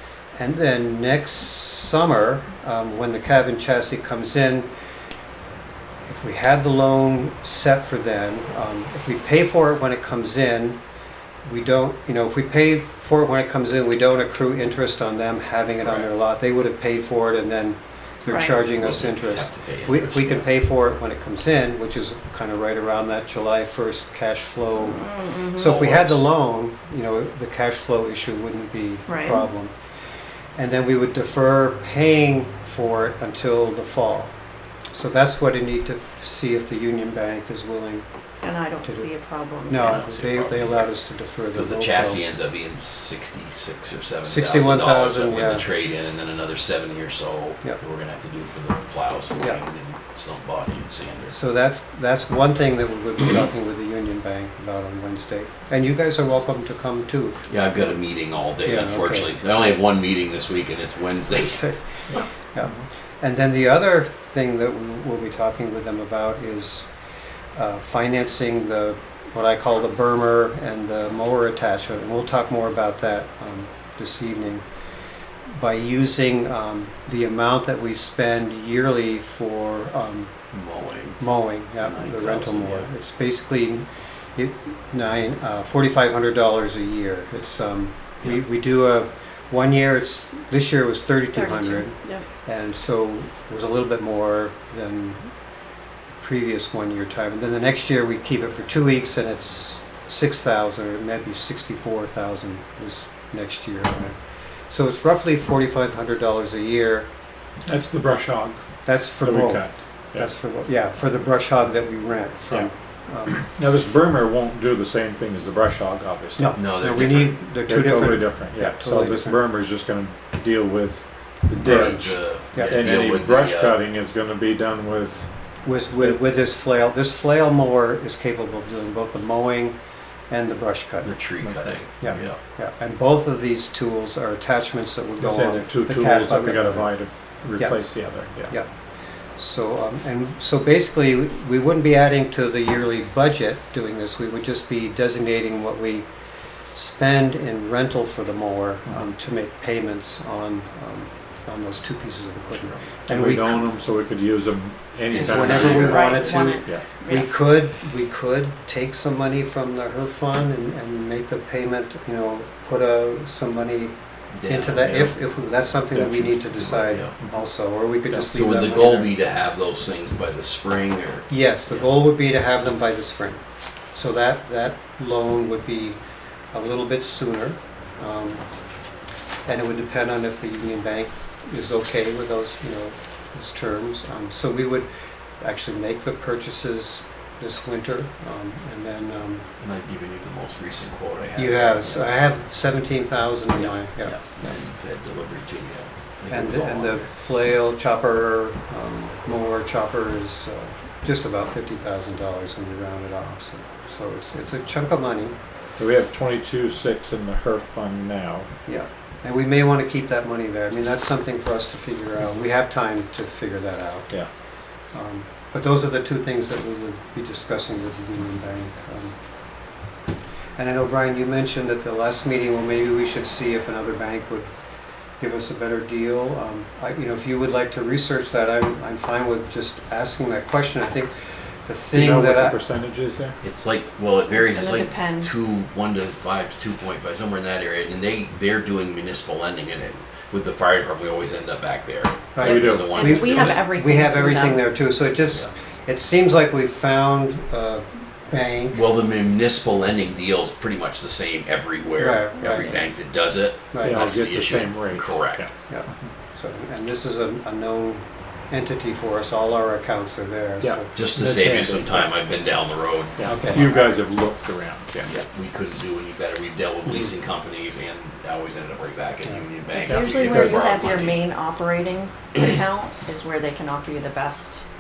and then next summer, um, when the cabin chassis comes in, if we had the loan set for then, um, if we pay for it when it comes in, we don't, you know, if we pay for it when it comes in, we don't accrue interest on them having it on their lot. They would have paid for it and then they're Right. charging us We'll interest. have to pay We, interest. we can pay for it when it comes in, which is kind of right around that July 1st cash flow. Mm-hmm. So if we had the loan, you know, the cash flow issue wouldn't be a Right. problem. And then we would defer paying for it until the fall. So that's what I need to see if the Union Bank is willing. And I don't To do- see a problem. No, don't see a they, problem. they allowed us to defer the. Because the loan chassis bill. ends up being sixty-six or seven thousand dollars $61,000, with yeah. the trade-in, and then another seventy or so Yep. that we're gonna have to do for the plows and Yeah. wind and stump body and sanders. So that's, that's one thing that we would be talking with the Union Bank about on Wednesday. And you guys are welcome to come too. Yeah, I've got a meeting all day, Yeah, okay. unfortunately. I only have one meeting this week, and it's Wednesday. Yeah. And then the other thing that we- we'll be talking with them about is uh, financing the, what I call the bermer and the mower attachment. And we'll talk more about that um, this evening. By using um, the amount that we spend yearly for um, Mowing. mowing, yeah, the rental 9,000, mower. yeah. It's basically it, nine, uh, forty-five hundred dollars a year. It's, um, we, Yeah. we do a, one year, it's, this year it was thirty-two hundred. 32, yeah. And so it was a little bit more than previous one-year time. And then the next year, we keep it for two weeks and it's six thousand, or maybe sixty-four thousand this next year. So it's roughly forty-five hundred dollars a year. That's the brush hog That's for that we both. cut. That's for, both. yeah, for the brush hog that we rent from. um, Now, this Burmer won't do the same thing as the brush hog, obviously. No, No, they're no, we need, different. they're They're two totally different. different, yeah. yeah, So totally this different. Burmer is just gonna deal with the Burn ditch. the- Yeah. yeah, And deal any with the, brush uh, cutting is gonna be done with, With, with, with this flail, this flail mower is capable of doing both the mowing and the brush cutting. The tree Okay. cutting. Yeah. Yeah, and both of these tools are attachments that would go you say, on. the two the tools cat that we bucket. gotta buy to replace the other, yeah. Yeah. So, um, and so basically, we wouldn't be adding to the yearly budget doing this. We would just be designating what we spend in rental for the mower um, to make payments on, um, on those two pieces of equipment. And we we'd own them so we could use them anytime. Whenever we Right, wanted to, want it, yeah. We yeah. could, we could take some money from the HERF fund and, and make the payment, you know, put a, some money into Down, that, yeah. if, if, that's something that we need to decide Yeah. also, or we could just So leave would that the money goal there. be to have those things by the spring or? Yes, the goal would be to have them by the spring. So that, that loan would be a little bit sooner. um, And it would depend on if the Union Bank is okay with those, you know, those terms. Um, So we would actually make the purchases this winter, um, and then, um, And I've given you the most recent quote I have. you have, so I have seventeen thousand in my, yeah. And that delivery too, yeah. I think it And, was all and on the there. flail chopper, um, mower chopper is uh, just about fifty thousand dollars when you round it off, so, so it's, it's a chunk of money, So we have twenty-two, six in the HERF fund now. yeah. And we may wanna keep that money there, I mean, that's something for us to figure out, we have time to figure that out. Yeah. Um, But those are the two things that we would be discussing with the Union Bank. um. And I know, Brian, you mentioned at the last meeting, well, maybe we should see if another bank would give us a better deal. Um, I, you know, if you would like to research that, I'm, I'm fine with just asking that question. I think the Do you thing know what that the I, percentage is there? It's like, well, it varies, it's It's gonna like depend. two, one to five to two point five, somewhere in that area, and they, they're doing municipal lending in it. With the fire department, we always end up back there. Right. Those We are do. the ones And that we do have it. everything. we have from everything them. there too, so it just, it seems like we've found a bank. Well, the municipal lending deal's pretty much the same everywhere, Right, every right. bank that does it. Right. Yeah, That's get the the issue. same rate. Correct. Yeah. Yeah, so, and this is a, a known entity for us, all our accounts are there, Yeah. so. Just to That's save you handy. some time, I've been down the road. Okay. Yeah, you guys have looked around, yeah. We couldn't do any better. We've dealt Mm-hmm. with leasing companies and I always ended up right back at Union Bank. It's after usually we where you borrowed have your money. main operating account is where they can offer you the best